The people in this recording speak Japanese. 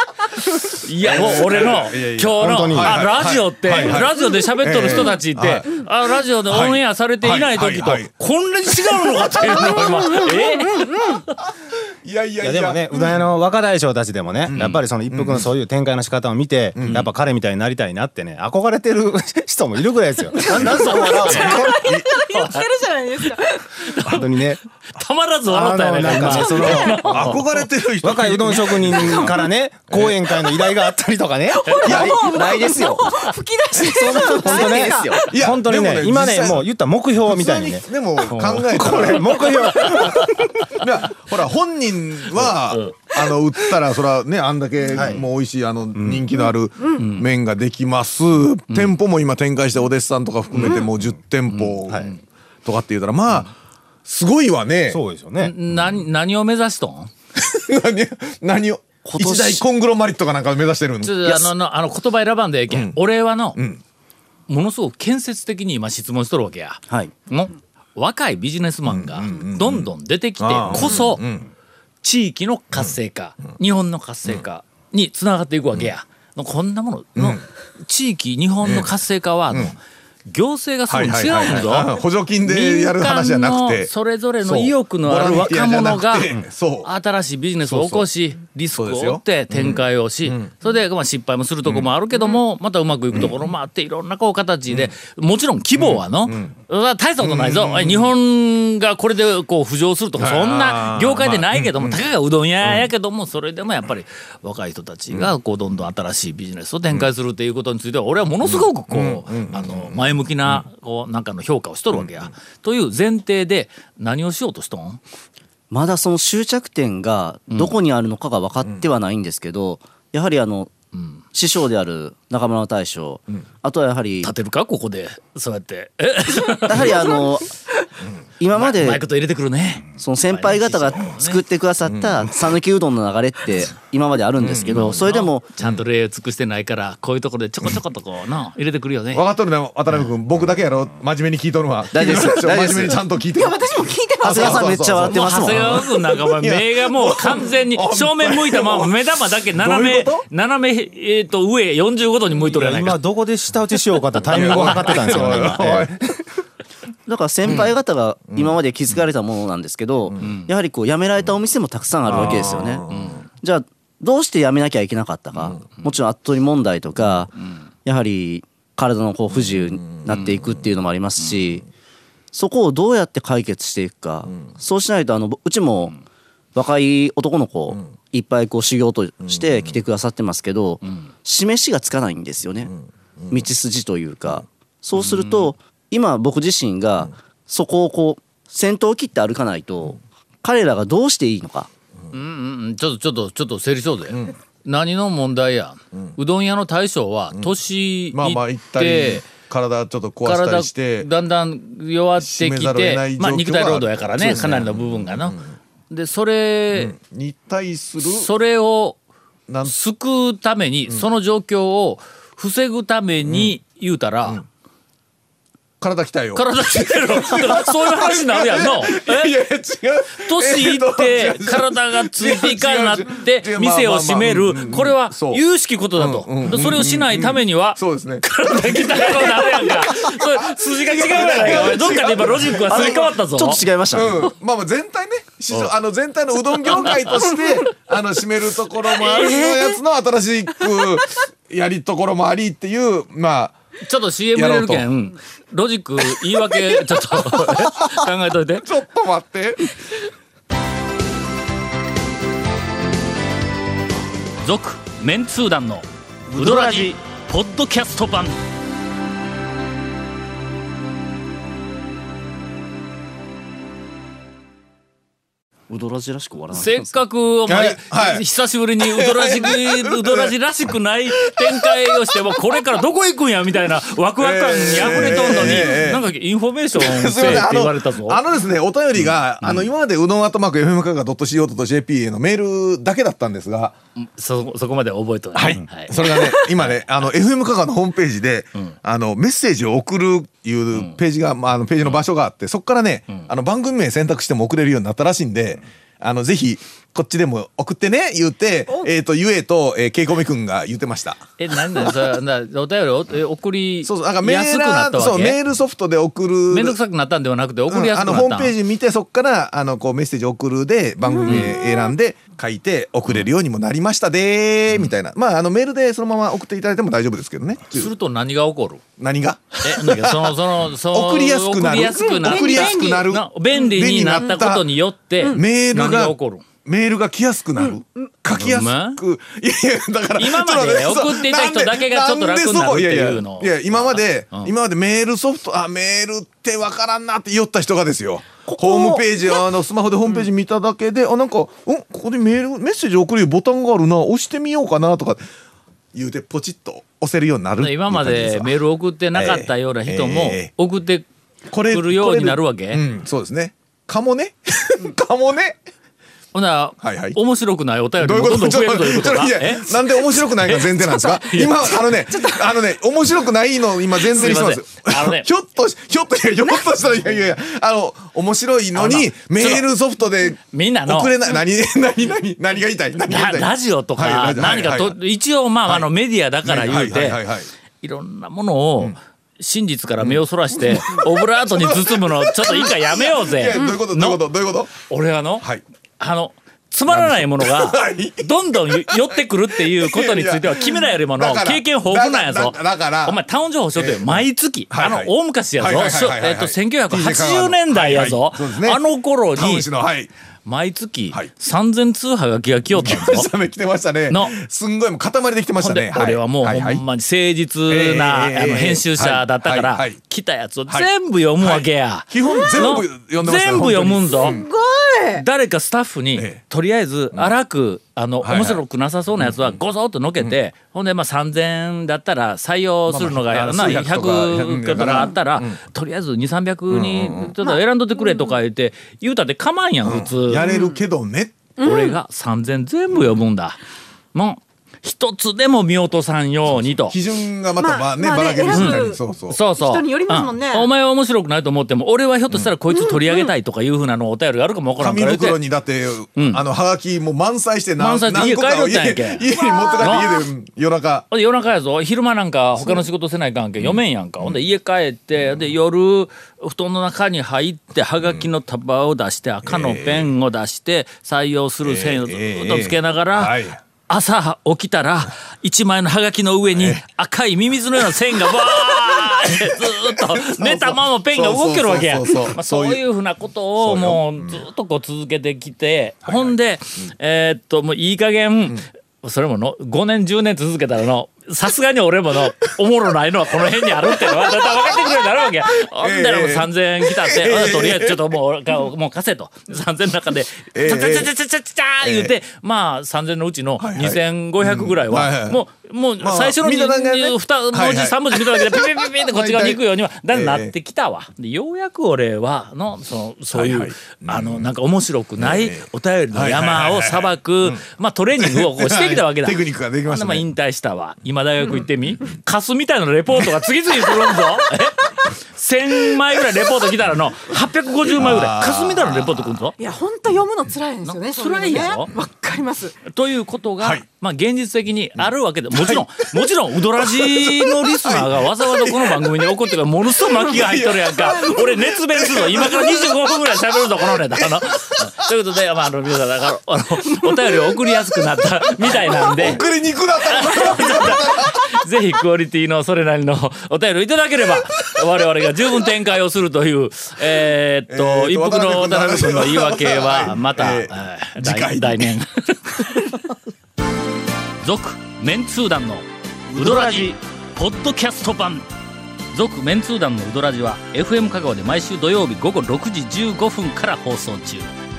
いやもう俺の今やいや日の本当にあラジオってはいはいラジオで喋っとる人たちって、あラジオでオンエアされていない時とはいはいはいこんなに違うのかっていうのを 今えいやいやいやでもねうだやの若大将たちでもねやっぱりその一服のそういう展開の仕方を見てやっぱ彼みたいになりたいなってね憧れてる人もいるぐらいですよ。なんそ言ってるじゃないですか。本当にね。たまらず笑あったやなのいなんかか今その 憧れてる人若いうどん職人からね講演会の依頼があったりとかね。ないないですよ吹き出してるそんなことないですよいや本当にでもねね今実ね際もう言った目標みたいにね普。通でも考えたこれら目標。なほら本人はあの売ったらそらねあんだけもう美味しいあの人気のある麺ができます店舗も今展開してお弟子さんとか含めてもう10店舗とかって言うたらまあすごいわねそうですよね。何何を目指しとん 何何を一大コングロマリットかなんか目指してるんちょっとあののあの言葉選ばんでええけん、俺はの、ものすごく建設的に今質問しとるわけや。はいの若いビジネスマンがどんどん出てきてこそ地域の活性化、日本の活性化につながっていくわけや、のこんなものの、地域日本の活性化は、あの行政がすごい違うんぞ、あ補助金でやる話じゃなく民間てのそれぞれの意欲のある若者がそうボランティアじゃなくてそう新しいビジネスを起こしリスクを負って展開をしそれでまあ失敗もするとこもあるけどもまたうまくいくところもあっていろんなこう形でもちろん規模はの大したことないぞ日本がこれでこう浮上するとかそんな業界でないけどもたかがうどん屋やけどもそれでもやっぱり若い人たちがこうどんどん新しいビジネスを展開するということについては俺はものすごくこうあの前向きなこうなんかの評価をしとるわけや。という前提で何をしようとしとんまだその終着点がどこにあるのかが分かってはないんですけど、やはりあの、師匠である中村大将、あとはやはり立てるかここでそうやってえやはりあの今ま マイでクと入れてくるねその先輩方が作ってくださった讃岐うどんの流れって今まであるんですけどそれでもちゃんと礼を尽くしてないからこういうところでちょこちょこと こうな入れてくるよね分かっとるね渡辺君僕だけやろ真面目に聞いとるのは大丈 夫です君の話を真大丈夫です面目にちゃんと聞いてる私も聞いてま長す。谷川さんめっちゃ笑ってもうます長もん谷川君なんかお前目がもう完全に正面向いたまま目玉だけ斜め斜めえっ、と上45度に向いとるやない今かどこで下打ちしようかってタイミングを測ってたんですよ ね今。ええだから先輩方が今まで築かれたものなんですけどやはりこう辞められたお店もたくさんあるわけですよね。じゃあどうして辞めなきゃいけなかったかもちろん後取り問題とかやはり体のこう不自由になっていくっていうのもありますしそこをどうやって解決していくかそうしないとあのうちも若い男の子いっぱいこう修行として来てくださってますけど示しがつかないんですよね道筋というかそうすると今僕自身がそこをこう先頭を切って歩かないと彼らがどうしていいのかうんちょっとちょっとちょっと整理しようぜ、何の問題や、うどん屋の大将は年いって、まあまあ行ったり体ちょっと壊したりして体だんだん弱って締めざきるを得てない状況がまあ、肉体労働やからそうねですねかなりの部分がな、でそれ、に対するそれをなん救うために、その状況を防ぐために言うたら、体鍛えよう。体鍛え ろそういう話になるやんのえいや違う。年いって体がついていかんなって店を閉めるこれは有識ことだとそれをしないためにはそうですね。体鍛えろになるやんかそれ筋が違うやないかおいどっかで今ロジックがすり替わったぞちょっと違いましたね、 うん、まあまあ全体ね市場あの全体のうどん業界と してあの締めるところもあるやつの新しくやりところもありっていうまあちょっと CM 入れるけやんうんロジック言い訳ちょっと考えといてちょっと待って続メンツー団のウドラジポッドキャスト版うどらじらしく終わらないせっかくお前、はい久しぶりにウドラ ジくウドラジらしくない展開をしてもこれからどこ行くんやみたいなワクワク感に溢れとんのに、えーえーなんかインフォメーションすせいえってませんあ言われたぞのあのですねお便りが、あの今までうどんあとマーク FM カガ .co.jp へのメールだけだったんですが、そそこまでは覚えとんねはい、それがね今ねあの FM カガのホームページで、あのメッセージを送るいうページが、まあ、あのページの場所があってそこからね、あの番組名選択しても送れるようになったらしいんで。あのぜひこっちでも送ってね言うて、えー、とゆえと、えー、けいこみくんが言ってましたえ何 だよそれなお便りをえ送りそうそうなんかメやすくーなラったーわけそうメールソフトで送るめんどくさくなったんではなくて送りやすくなうっんた、あのホームページ見てそこからあのこうメッセージ送るで番組名選んで書いて送れるようにもなりましたでーみたいなまああのメールでそのまま送っていただいても大丈夫ですけどねすると何が起こる何がえなんかそのそのその送りやすくな送るりやすくなる送りやすくなるな便利になったことによってメール何がが起こるメールが来やすくなる、書きやすくいやいやだから今までちょっと待送っていた人だけがちょっと楽になるっていうのなんでそういやいやいや今まで、うん今までメールソフトあメールってわからんなって酔った人がですよホームページあのスマホでホームページ見ただけで、あなんかうんここでメールメッセージ送るボタンがあるな押してみようかなとか言うてポチッと押せるようになる今までメール送ってなかったような人もええ送ってこ来るようになるわけうんそうですねかもね かもねほな、はいはい面白くないお便りどういもうどことんどん増えるということちょかっいやえなんで面白くないが前提なんで すか今、あのね、あのね、面白くないのを今前提にしてますすいませんあのねひょっとし、ひょっと、いやひょっとしたら、いやいやいや、あの、面白いのあのにな、メールソフトで、みんなの送れない、何、何、何、何が言いたい何が言ラいたいラジオとはかい何かはいと一応まああのメディアだから言うはていはいはいはいいろんなものを真実から目をそらしてオブラートに包む のちょっと一回やめよういぜやどういうことどういうことどういうこと俺はのはい。あのつまらないものがはいどんどん寄ってくるっていうことについては君らよりものだから経験豊富なんやぞだからだからお前タウン情報しようと毎月はあいのはい大昔やはいぞはいはいはいはいえっと1980年代やぞはいはいそうですねあの頃タウにン氏の、はい。毎月はい3000通はがきが来よった んぞサメ来てましたねの。すんごいもう塊で来てまほしんたでね。俺はもうほいいんまに誠実なあええの編集者だったかはいらはいはい来たやつを全部読むわけや。基本全部読んでましたよ全部読むんぞ本当にう誰かスタッフに、ええとりあえず荒くあの、いはい面白くなさそうなやつはごそっとのけて、ほんでまあ3,000だったら採用するのが、まあまあな数百とか100とかあったら、とりあえず2300にちょっと選んどってくれとか言って、言うたって構わんやん普通、やれるけどね。俺が3,000全部読むんだ。もう一つでも見落とさんようにと。基準がまた、まあまあね、まあばねらけるしみたい選に。ぶそうそう。そうそう人によりますもんねうお前は面白くないと思っても俺はひょっとしたらこいつ取り上げたいとかいうふうなのお便りがあるかもわからんか紙ら言うて袋にだって、んあのはがきもう満載して何満載で何個かを家帰るんやんけ家に家に持って帰って家で夜中ほんで夜中やぞ昼間なんか他の仕事せない関係読めんやんか、ほんで家帰ってで夜布団の中に入ってはがきの束を出して赤のペンを出して採用する線をずっとつけながら、はい朝起きたら一枚のハガキの上に赤いミミズのような線がバーって ずっと寝たままペンが動けるわけやそうそうそうそうまあそういうふうなことをそうよもうずっとこう続けてきてほんでえーっともういい加減それもの5年10年続けたらのさすがに俺ものおもろないのはこの辺にあるってのはだんだん分かってくるようになるわけやほんだらもう3000円来たってあとりあえずちょっともうかもう貸 せと3000の中で「ちゃちゃちゃちゃちゃちゃちゃ」言うてまあ3000のうちの2500ぐらいはいははいももうまあ最初の見た段階で2ね文字はいはい3文字見ただけでピピピピってこっち側に行くようにはだんだんなってきたわ。でようやく俺はのそのそういはいはういあのなんか面白くないええお便りのはいはいはい山はをいさばくまあトレーニングをこうしてきたわけだ。テクニックができましたねあんな引退したわ。今大学行ってみカスみたいなレポートが次々来るん ぞ。え1000枚ぐらいレポート来たらの850枚ぐらいカスみたいなレポート来るぞ。いや本当読むの辛いんですよなね。そううの辛いやねろわかります。ということが、はいまあ現実的にあるわけで、もちろん、もちろん、ウドラジのリスナーがわざわざこの番組に怒ってから、ものすごい巻きが入っとるやんか。俺熱弁するぞ。今から25分ぐらい喋るぞ、このネタ。あの、ということで、まあ、あの、皆さん、だから、あの、お便りを送りやすくな ったみたいなんで、送りに行くなったらぜひクオリティのそれなりのお便りをいただければ、 我々が十分展開をするという、えーっと、えー一っと服の渡辺渡君辺君のの言い訳は、はいまた、えーえ ー次回来年。続、メンツー団のウドラジ、ポッドキャスト版。続、メンツー団のウドラジは、FM 香川で毎週土曜日午後6時15分から放送中。